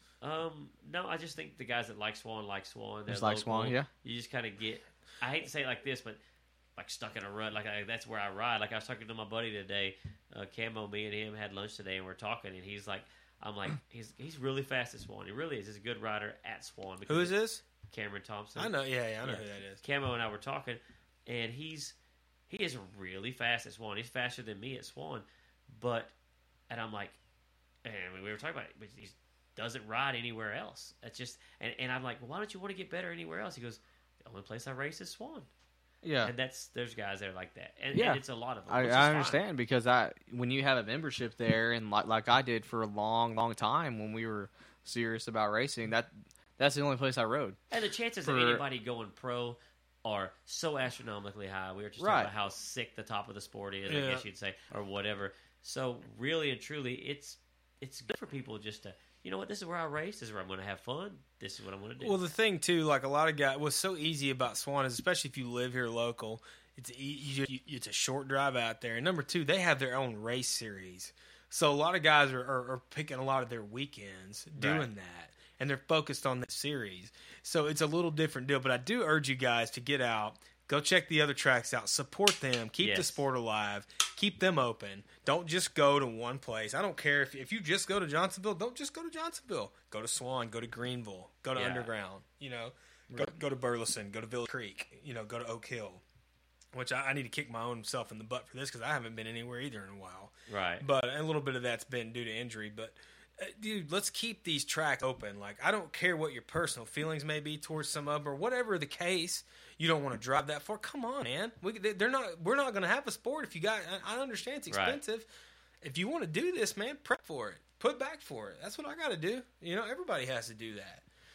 Um, no, I just think the guys that like Swan like Swan. They're Just like Swan, local. yeah. You just kind of get. I hate to say it like this, but like stuck in a rut. Like I, that's where I ride. Like I was talking to my buddy today, uh, Camo. Me and him had lunch today, and we're talking, and he's like. I'm like he's he's really fast at Swan. He really is. He's a good rider at Swan. because Who is it's this? Cameron Thompson. I know. Yeah, yeah I know Yeah. who that is. Camo and I were talking, and he's he is really fast at Swan. He's faster than me at Swan, but and I'm like, and we were talking about it, but he doesn't ride anywhere else. It's just and, and I'm like, well, why don't you want to get better anywhere else? He goes, the only place I race is Swan. Yeah. and that's there's guys that are like that, and, Yeah. and it's a lot of them. I, which is I fine. understand because I when you have a membership there and like like I did for a long long time when we were serious about racing that that's the only place I rode. And the chances of For- anybody going pro are so astronomically high. We were just Right. talking about how sick the top of the sport is, Yeah. I guess you'd say, or whatever. So really and truly, it's it's good for people just to you know what this is where I race. This is where I'm going to have fun. This is what I'm going to do. Well, the thing too, like a lot of guys, what's so easy about Swan is, especially if you live here local, it's e- you, you, it's a short drive out there. And number two, they have their own race series, so a lot of guys are, are, are picking a lot of their weekends doing Right. that, and they're focused on that series. So it's a little different deal. But I do urge you guys to get out. Go check the other tracks out. Support them. Keep the Yes. sport alive. Keep them open. Don't just go to one place. I don't care if, if you just go to Johnsonville. Don't just go to Johnsonville. Go to Swan. Go to Greenville. Go to go to Yeah. underground you know go, go to burleson go to village creek you know go to oak hill which I, I need to kick my own self in the butt for this because i haven't been anywhere either in a while right. but a little bit of that's been due to injury but uh, dude let's keep these tracks open like i don't care what your personal feelings may be towards some of 'em or whatever the case you don't want to drive that far come on man we, they- they're not we're not going to have a sport if you got i, I understand it's Right. expensive if you want to do this man prep for it put back for it that's what i got to do you know everybody has to do that